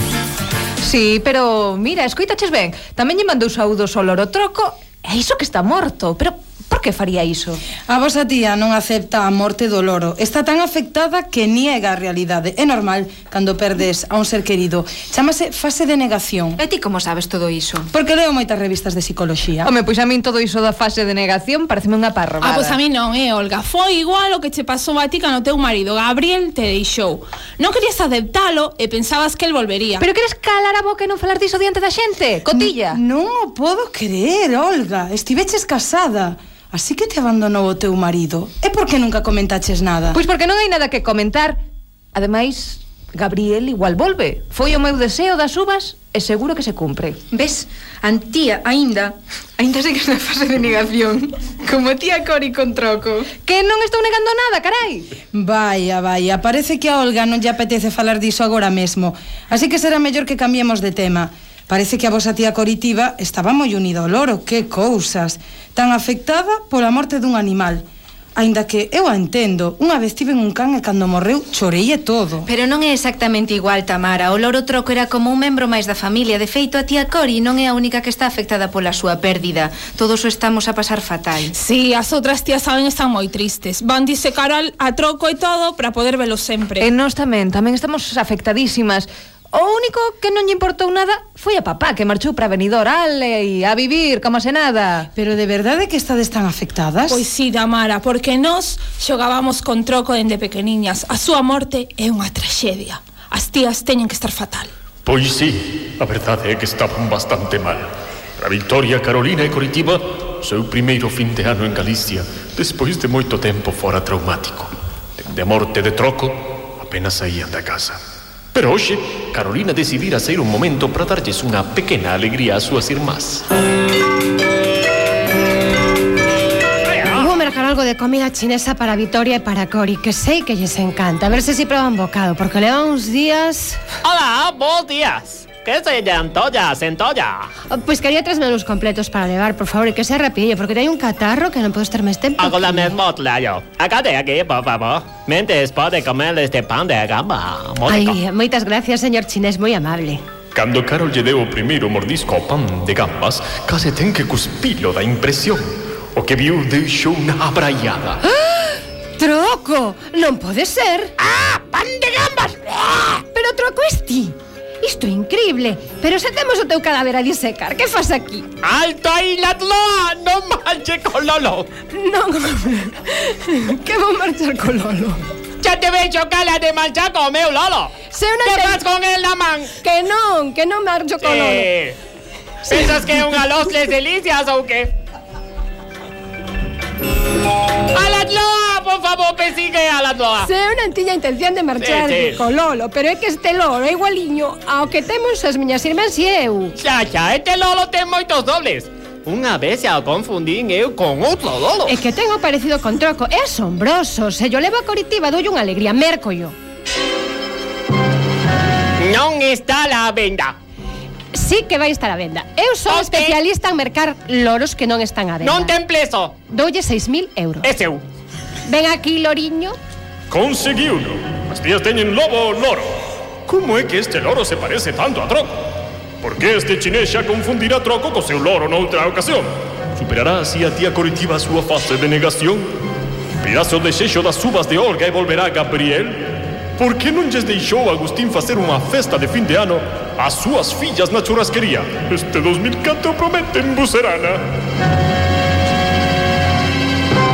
Sí, pero mira, escoitaches ben. Tamén lle mandou saúdos ao loro troco. É iso que está morto. Pero por que faría iso? A vosa tía non acepta a morte do loro. Está tan afectada que niega a realidade. É normal cando perdes a un ser querido. Chámase fase de negación. E ti como sabes todo iso? Porque leo moitas revistas de psicología. Home, pois a min todo iso da fase de negación pareceme unha parrabada. Ah, pois a min non, eh, Olga. Foi igual o que che pasou a ti cando teu marido Gabriel te deixou. Non querías aceptalo e pensabas que el volvería. Pero queres calar a boca e non falar diso diante da xente? Cotilla. N non o podo creer, Olga. Estiveches casada. Así que te abandonou o teu marido. E por que nunca comentaches nada? Pois porque non hai nada que comentar. Ademais, Gabriel igual volve. Foi o meu deseo das uvas e seguro que se cumpre. Ves? Antía, aínda, aínda segues na fase de negación. Como tía Cori con troco. Que non estou negando nada, carai. Vaya, vaya, parece que a Olga non lle apetece falar diso agora mesmo. Así que será mellor que cambiemos de tema. Parece que a vosa tía Coritiba estaba moi unida ao loro, que cousas. Tan afectada pola morte dun animal. Ainda que eu a entendo, unha vez tive un can e cando morreu chorei e todo. Pero non é exactamente igual, Tamara. O loro troco era como un membro máis da familia. De feito, a tía Cori non é a única que está afectada pola súa pérdida. Todos o estamos a pasar fatal. Sí, as outras tías saben están moi tristes. Van disecar a troco e todo para poder velo sempre. E nós tamén, tamén estamos afectadísimas. O único que non lle importou nada foi a papá que marchou para Benidorm e a vivir como se nada. Pero de verdade que estades tan afectadas? Pois sí, Damara, porque nós xogábamos con troco dende pequeniñas. A súa morte é unha traxedia. As tías teñen que estar fatal. Pois sí, a verdade é que estaban bastante mal. Para Victoria, Carolina e Coritiba, seu primeiro fin de ano en Galicia, despois de moito tempo fora traumático. De morte de troco, apenas saían da casa. Pero hoxe, Carolina decidira sair un momento para darlles unha pequena alegría ás súas irmás. Vou mercar algo de comida chinesa para Vitoria e para Cori, que sei que lles encanta. A ver se si proban bocado, porque levan uns días... Hola, buenos días. ¿Qué se entolla? ¿Se entolla? Pues quería tres menús completos para levar, por favor, y que sea rapidillo, porque tengo un catarro que no puedo estar más tiempo. Hago la misma, Acá Acate aquí, por favor. Mentes puede comer este pan de gamba. Ay, muchas gracias, señor chinés, muy amable. Cando Carol lle deu o primeiro mordisco ao pan de gambas, case ten que cuspilo da impresión. O que viu deixou unha abraiada. ¡Ah! Troco! Non pode ser! Ah, pan de gambas! Pero troco esti! Isto é increíble, pero se temos o teu cadáver a disecar, que faz aquí? ¡Alto ahí, la tloa! ¡No manche con Lolo! Non, que vou marchar con Lolo. ¡Ya te veo cala de manchar con meu Lolo! Se ¿Qué te- vas con él, la man? Que non, que non marcho con Lolo. Eh, ¿Piensas que un galos les delicias o qué? ¡A la tloa! Por favor, persigue a la tloa. non tiña intención de marchar sí, sí. con Lolo, pero é que este Lolo é igualiño ao que temos as miñas irmás e eu. Xa, xa, este Lolo ten moitos dobles. Unha vez xa o confundín eu con outro Lolo. É que ten o parecido con Troco, é asombroso. Se yo levo a Coritiba, doulle unha alegría, mércollo. Non está la venda sí que vai estar á venda. Eu sou Oste. especialista en mercar loros que non están á venda. Non ten pleso. Doulle 6.000 euros. É seu. Ven aquí, loriño. Conseguiuno. As tías teñen lobo o loro. Como é que este loro se parece tanto a Troco? Por que este chinés xa confundirá Troco co seu loro noutra ocasión? Superará así a tía Coritiba a súa fase de negación? Cumprirás o desexo das uvas de Olga e volverá Gabriel? Por que non lles deixou Agustín facer unha festa de fin de ano ás súas fillas na churrasquería? Este 2004 promete en Bucerana.